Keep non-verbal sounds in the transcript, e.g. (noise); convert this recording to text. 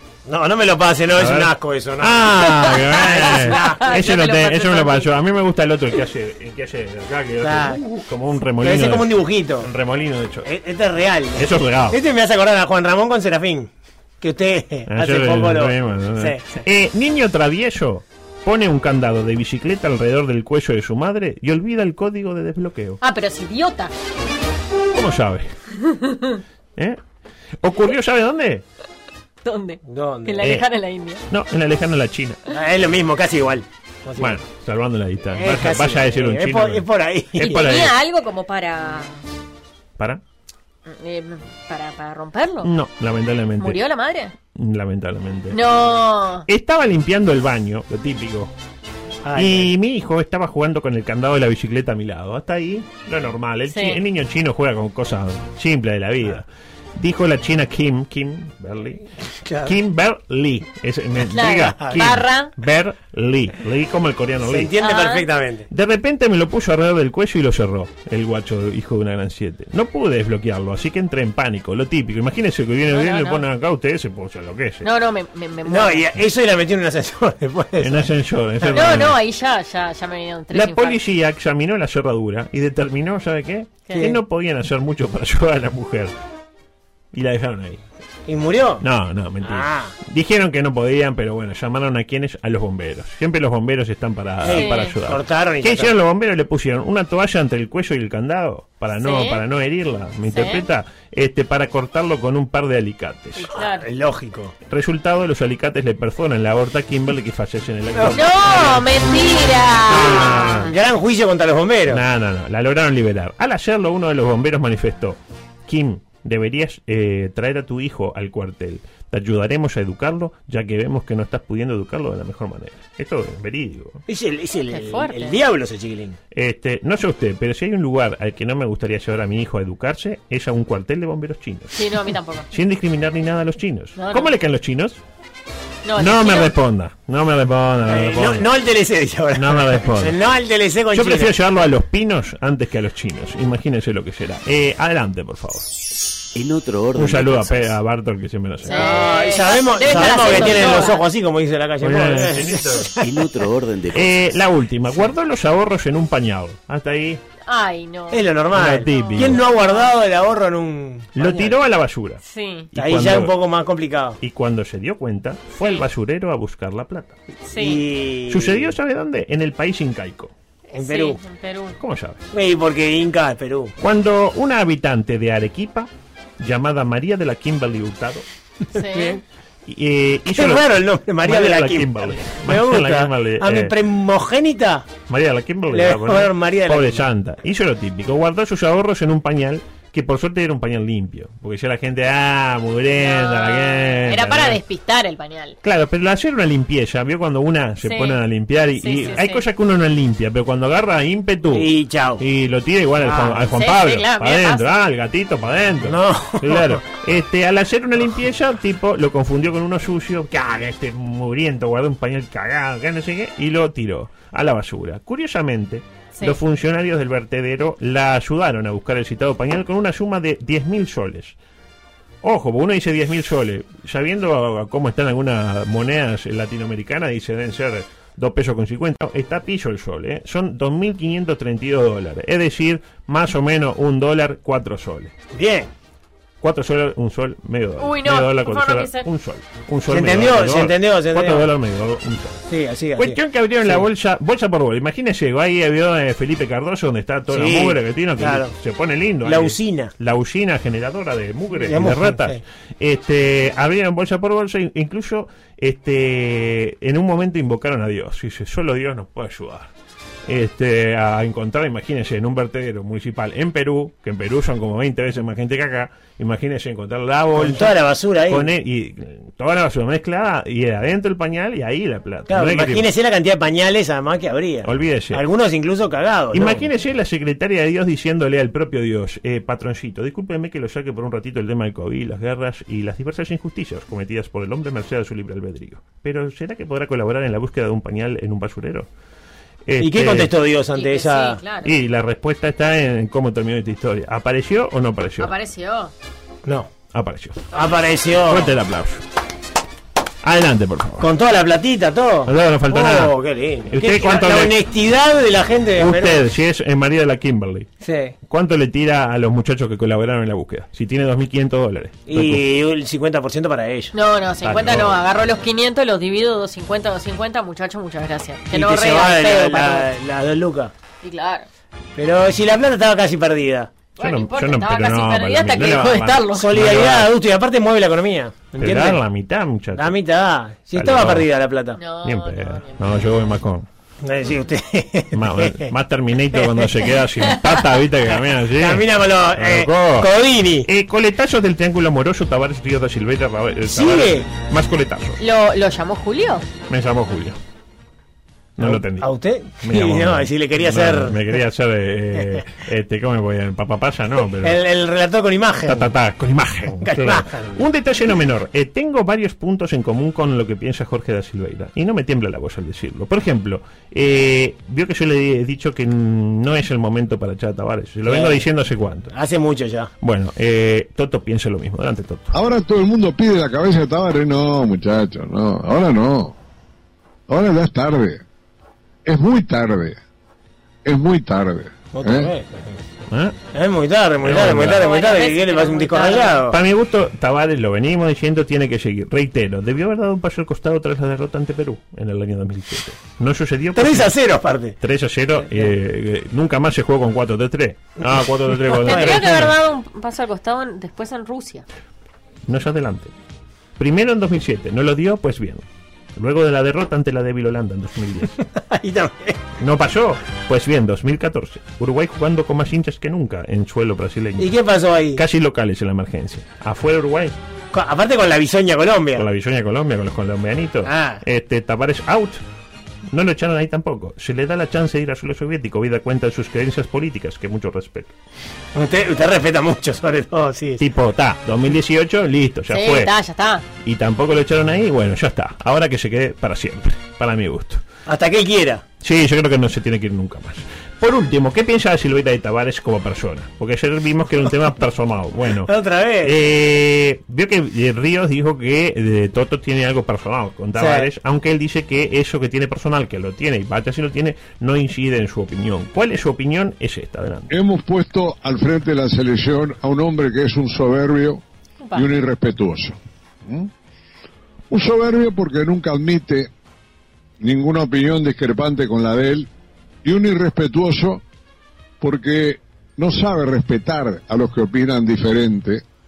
No, no me lo pase, no, A es un asco eso, ¿no? Ah, (laughs) qué bueno. Ay, Ese no no me lo te- pases eso me lo a mí. pasó. A mí me gusta el otro, el que hace, el que hace acá, que hace, uh, como un Debe remolino. ser de- como un dibujito. un remolino, de hecho. E- Este es real. Eso es regalo. Este me hace acordar a Juan Ramón con Serafín. Que usted (laughs) Ah, hace poco lo. Sí, eh. sí. Eh, niño travieso pone un candado de bicicleta alrededor del cuello de su madre y olvida el código de desbloqueo. Ah, pero es idiota. ¿Cómo sabe? (laughs) ¿Eh? ¿Ocurrió, sabe dónde? ¿Dónde? ¿Dónde? En la Eh. lejana la India. No, en la lejana la China. Ah, es lo mismo, casi igual. Casi Bueno, igual. salvando la distancia. Vaya, vaya a decir un. Es chino. por- es por ahí. Es ¿Y por ahí. tenía algo como para, ¿Para? Eh, para. para romperlo? No, lamentablemente. ¿Murió la madre? Lamentablemente. No. Estaba limpiando el baño, lo típico. Ay, y mi hijo estaba jugando con el candado de la bicicleta a mi lado. Hasta ahí, lo normal. El, Sí. chi- el niño chino juega con cosas simples de la vida. Dijo la china Kim, Kim Berly. Claro. Kim Berly. Es, me Claro. diga, Kim Barra. Berly. Leí como el coreano Se Lee. entiende Ah. perfectamente. De repente me lo puso alrededor del cuello y lo cerró, el guacho hijo de una gran siete. No pude desbloquearlo, así que entré en pánico, lo típico. Imagínense que viene No, bien, no, le no. ponen acá, ustedes se, pues, enloquece. No, no, me, me, me No, muero. y eso y la metió en un ascensor después. (laughs) En ascensor. ese No, no, ahí ya, ya, ya me vinieron tres La infartos. policía examinó la cerradura y determinó, ¿sabe qué? ¿Qué? Que no podían hacer mucho para (laughs) ayudar a la mujer. Y la dejaron ahí. ¿Y murió? No, no, mentira. Ah. Dijeron que no podían, pero bueno, llamaron a quienes, a los bomberos. Siempre los bomberos están para, Sí. para ayudar. Cortaron y ¿Qué hicieron los bomberos? Le pusieron una toalla entre el cuello y el candado para no, Sí. para no herirla. ¿Me Sí. interpreta? Este, para cortarlo con un par de alicates. Claro. Es lógico. Resultado, los alicates le perforan la aorta a Kimberly que fallece en el acto. No, mentira. Ah. Gran juicio contra los bomberos. No, no, no, la lograron liberar. Al hacerlo, uno de los bomberos manifestó: Kim, deberías eh, traer a tu hijo al cuartel. Te ayudaremos a educarlo, ya que vemos que no estás pudiendo educarlo de la mejor manera. Esto es verídico. Es el, es el, Qué el- fuerte. el diablo ese chiquilín. Este, no sé usted, pero si hay un lugar al que no me gustaría llevar a mi hijo a educarse, es a un cuartel de bomberos chinos. Sí, no, a mí tampoco. Sin discriminar ni nada a los chinos. No, no. ¿Cómo le caen los chinos? No, me responda, no me responda, no me Eh, no, responda. no al DLC, dice ahora. No me responde. (laughs) No al DLC con Yo China. prefiero llevarlo a los pinos antes que a los chinos. Imagínense lo que será. Eh, adelante, por favor. En otro orden. Un saludo a, cosas. Bartol que siempre nos Sí. Ah, y sabemos, sabemos que tienen los ojos así, como dice la calle. (laughs) En otro orden de cosas. Eh, la última, guardó los ahorros en un pañal. Hasta ahí Ay, no. Es lo normal. Lo típico. ¿Quién no ha guardado el ahorro en un. lo tiró a la basura. Sí, Y Ahí cuando- ya es un poco más complicado. Y cuando se dio cuenta, fue Sí. al basurero a buscar la plata. sí. Y... ¿Sucedió, sabe dónde? En el país incaico. En Sí, Perú. en Perú. ¿Cómo sabe? Sí, porque Inca es Perú. Cuando una habitante de Arequipa, llamada María de la Kimberly Hurtado, Sí. (laughs) eh, Qué lo- raro el nombre, María, de la, Kimberly. Me María de la gusta. Kimberly, a mi eh. primogénita. María de la Kimberly. Le voy a poner. María de la Pobre Kimberly. santa. Hizo lo típico. Guardó sus ahorros en un pañal que por suerte era un pañal limpio. Porque ya la gente, ah, mugrienta, la gente. Era para ¿no? despistar el pañal. Claro, pero al hacer una limpieza, vio cuando una se Sí. ponen a limpiar y, Sí, y sí, hay sí. cosas que uno no limpia, pero cuando agarra ímpetu Y chao. y lo tira igual al Ah. Juan, al Juan Sí, Pablo, sí, claro, para adentro, ah, el gatito para adentro. No. Claro. (laughs) Este, al hacer una limpieza, tipo, lo confundió con uno sucio, caga, este mugriento, guardó un pañal cagado, que no sé qué, y lo tiró a la basura. Curiosamente, Sí. los funcionarios del vertedero la ayudaron a buscar el citado pañal con una suma de 10.000 soles. Ojo, uno dice 10.000 soles. Sabiendo cómo están algunas monedas latinoamericanas, dice deben ser 2 pesos con 50. Está pillo el sol, ¿eh? Son 2.532 dólares. Es decir, más o menos un dólar, 4 soles. Bien. 4 soles, un sol, medio dólar. Uy, no, medio dólar, por favor, no soles, quise- un sol. Un sol Se medio entendió, dólar, se entendió, se 4 entendió. dólares medio dólar, un sol. Sí, así, así. Cuestión que abrieron la bolsa, bolsa por bolsa. Imagínese, ahí vio eh, Felipe Cardoso donde está toda Sí, la mugre que tiene, que claro. se pone lindo. La ahí. usina. La usina generadora de mugre De y de ratas. sí. Este, abrieron bolsa por bolsa, e incluso este, en un momento invocaron a Dios. Y dice, solo Dios nos puede ayudar. Este, a encontrar, imagínense, en un vertedero municipal en Perú, que en Perú son como 20 veces más gente que acá, imagínense encontrar la bolsa. Con toda la basura ahí. con él- y toda la basura mezclada y adentro el pañal y ahí la plata. Claro, No que- imagínese la cantidad de pañales además que habría. Olvídese. Algunos incluso cagados. ¿no? Imagínese la secretaria de Dios diciéndole al propio Dios, eh, patroncito, discúlpeme que lo saque por un ratito el tema del COVID, las guerras y las diversas injusticias cometidas por el hombre merced a su libre albedrío. Pero ¿será que podrá colaborar en la búsqueda de un pañal en un basurero? ¿Y qué Este, contestó Dios Y ante que esa...? sí, claro. Y la respuesta está en cómo terminó esta historia. ¿Apareció o no apareció? Apareció. No. Apareció. Apareció. Fuerte el aplauso. Adelante, por favor. Con toda la platita, todo. No, no faltó oh, nada. qué lindo. ¿Y usted Qué- cuánto la le- honestidad de la gente de Usted, Perú. si es el marido de la Kimberly, Sí. ¿cuánto le tira a los muchachos que colaboraron en la búsqueda? Si tiene 2.500 dólares. Y el 50% para ellos. No, no, 50 no. no. Agarró los 500, los divido 250, 250. Muchachos, muchas gracias. Que y no se va la, la, todos. la dos lucas. Y claro. Pero si la plata estaba casi perdida. Bueno, no- no importa, yo no- estaba pero casi no, perdida para hasta mí, que no le dejó va de a- estarlo. Solidaridad, adulto, y aparte mueve la economía. ¿Entiendes? la mitad, muchachos. La mitad. Si Dale, estaba no. perdida la plata. No, Bien no, yo voy más con. Eh, sí, usted. Más, más Terminator cuando se queda sin (laughs) pata, viste que camina así. Camina con los eh. Codini. Eh, coletazos del triángulo amoroso, Tavares Río da Silveira. Ra- eh, ¿Sigue? Más coletazos. ¿Lo, ¿Lo llamó Julio? Me llamó Julio. No lo entendí. ¿A usted? Me Sí, llamó- no, si le quería No, hacer Me quería hacer. eh, eh, este, ¿Cómo me voy a.? Papapaya, no, pero. el, el relator con imagen. Ta, ta, ta, con imagen. Con Claro. imagen. Un detalle no menor. Eh, tengo varios puntos en común con lo que piensa Jorge da Silveira. Y no me tiembla la voz al decirlo. Por ejemplo, eh, vio que yo le he dicho que no es el momento para echar a Tavares. Se lo vengo diciendo hace cuánto. Hace mucho ya. Bueno, eh, Toto piensa lo mismo. Adelante, Toto. Ahora todo el mundo pide la cabeza de Tavares. No, muchachos, no. Ahora no. Ahora ya es tarde. Es muy tarde. Es muy tarde. Otra ¿eh? vez. ¿Eh? Es muy tarde, muy tarde, muy muy tarde, muy tarde. ¿Qué le pasa un disco rayado? Para mi gusto, Tavares, lo venimos diciendo, tiene que seguir. Reitero, debió haber dado un paso al costado tras la derrota ante Perú en el año 2007. No sucedió. 3 porque- a 0 aparte. 3 a 0. eh, eh, nunca más se jugó con 4-3-3. Ah, 4-3-3, 4-3-3. Tendría que haber dado un paso al costado en- después en Rusia. No es adelante. Primero en 2007, no lo dio, pues bien. Luego de la derrota ante la débil Holanda en 2010. (laughs) Ahí también. No pasó, pues bien, 2014. Uruguay jugando con más hinchas que nunca en suelo brasileño. ¿Y qué pasó ahí? Casi locales en la emergencia. Afuera Uruguay, Aparte con la bisoña Colombia. con la Bisoña Colombia, con los colombianitos. Ah. Este, Tavares out. No lo echaron ahí tampoco. Se le da la chance de ir a suelo soviético, vida cuenta de sus creencias políticas, que mucho respeto. Usted, usted respeta mucho, sobre todo, sí. Tipo, ta, 2018, listo, ya sí, fue. está, ya está. y tampoco lo echaron ahí, bueno, ya está. Ahora que se quede para siempre, para mi gusto. Hasta que él quiera. Sí, yo creo que no se tiene que ir nunca más. Por último, ¿qué piensa de Silveira de Tavares como persona? Porque ayer vimos que era un tema (laughs) personal. Bueno, Otra vez. eh, vio que eh, Ríos dijo que eh, Toto tiene algo personal con Tavares, aunque él dice que eso que tiene personal, que lo tiene y vaya si lo tiene, no incide en su opinión. ¿Cuál es su opinión? Es esta, adelante. Hemos puesto al frente de la selección a un hombre que es un soberbio y un irrespetuoso. ¿Mm? Un soberbio porque nunca admite ninguna opinión discrepante con la de él y un irrespetuoso porque no sabe respetar a los que opinan diferente